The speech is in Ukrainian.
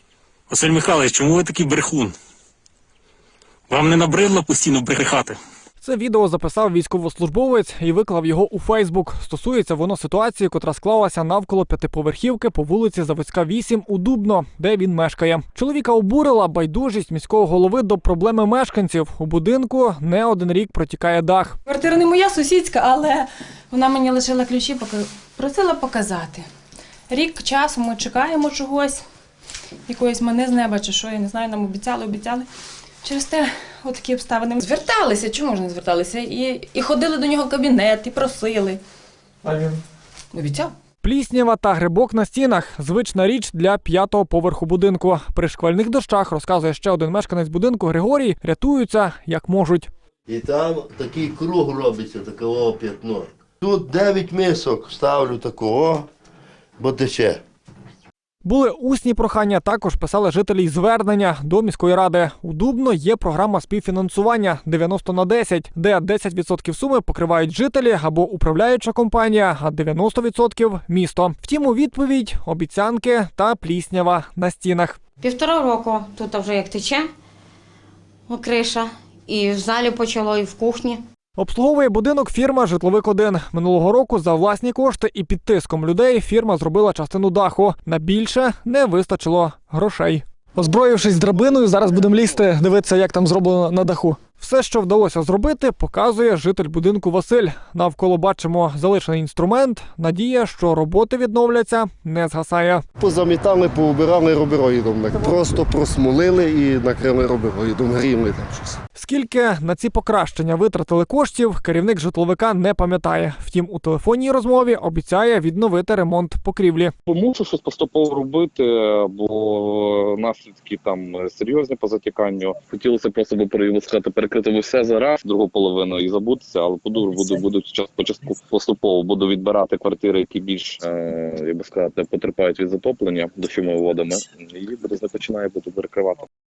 Василь Михайлович, чому ви такий брехун? Вам не набридло постійно брехати? Це відео записав військовослужбовець і виклав його у Фейсбук. Стосується воно ситуації, котра склалася навколо п'ятиповерхівки по вулиці Заводська 8 у Дубно, де він мешкає. Чоловіка обурила байдужість міського голови до проблеми мешканців. У будинку не один рік протікає дах. Квартира не моя сусідська, але вона мені лишила ключі, поки просила показати. Рік часу ми чекаємо чогось, якоїсь мани з неба чи що, я не знаю, нам обіцяли, обіцяли. Через те отакі обставини. Зверталися, чому ж не зверталися? І, і ходили до нього в кабінет, і просили. А він Обіцяв. Пліснява та грибок на стінах звична річ для п'ятого поверху будинку. При шквальних дощах розказує ще один мешканець будинку Григорій. Рятуються як можуть. І там такий круг робиться, такого п'ятно. Тут 9 мисок ставлю такого, бо тече. Були усні прохання. Також писали жителі й звернення до міської ради. У Дубно є програма співфінансування 90 на 10, де 10% суми покривають жителі або управляюча компанія, а 90% – місто. Втім, у відповідь обіцянки та пліснява на стінах. Півтора року тут вже як тече криша, і в залі почало, і в кухні. Обслуговує будинок фірма Житловик 1 Минулого року за власні кошти і під тиском людей фірма зробила частину даху. На більше не вистачило грошей. Озброївшись драбиною, зараз будемо лізти, дивитися, як там зроблено на даху. Все, що вдалося зробити, показує житель будинку Василь. Навколо бачимо залишений інструмент. Надія, що роботи відновляться, не згасає. Позамітали, поубирали робероїдом. Просто просмолили і накрили робероїдом, грімли там щось. Скільки на ці покращення витратили коштів, керівник житловика не пам'ятає. Втім, у телефонній розмові обіцяє відновити ремонт покрівлі. Мушу щось поступово робити, бо наслідки там серйозні по затіканню. Хотілося просто би сказати, перекрити все зараз, другу половину і забутися, але буду буду буду час початку поступово буду відбирати квартири, які більш е, як би сказати, потерпають від затоплення дощовими водами, і буде починає буду перекривати.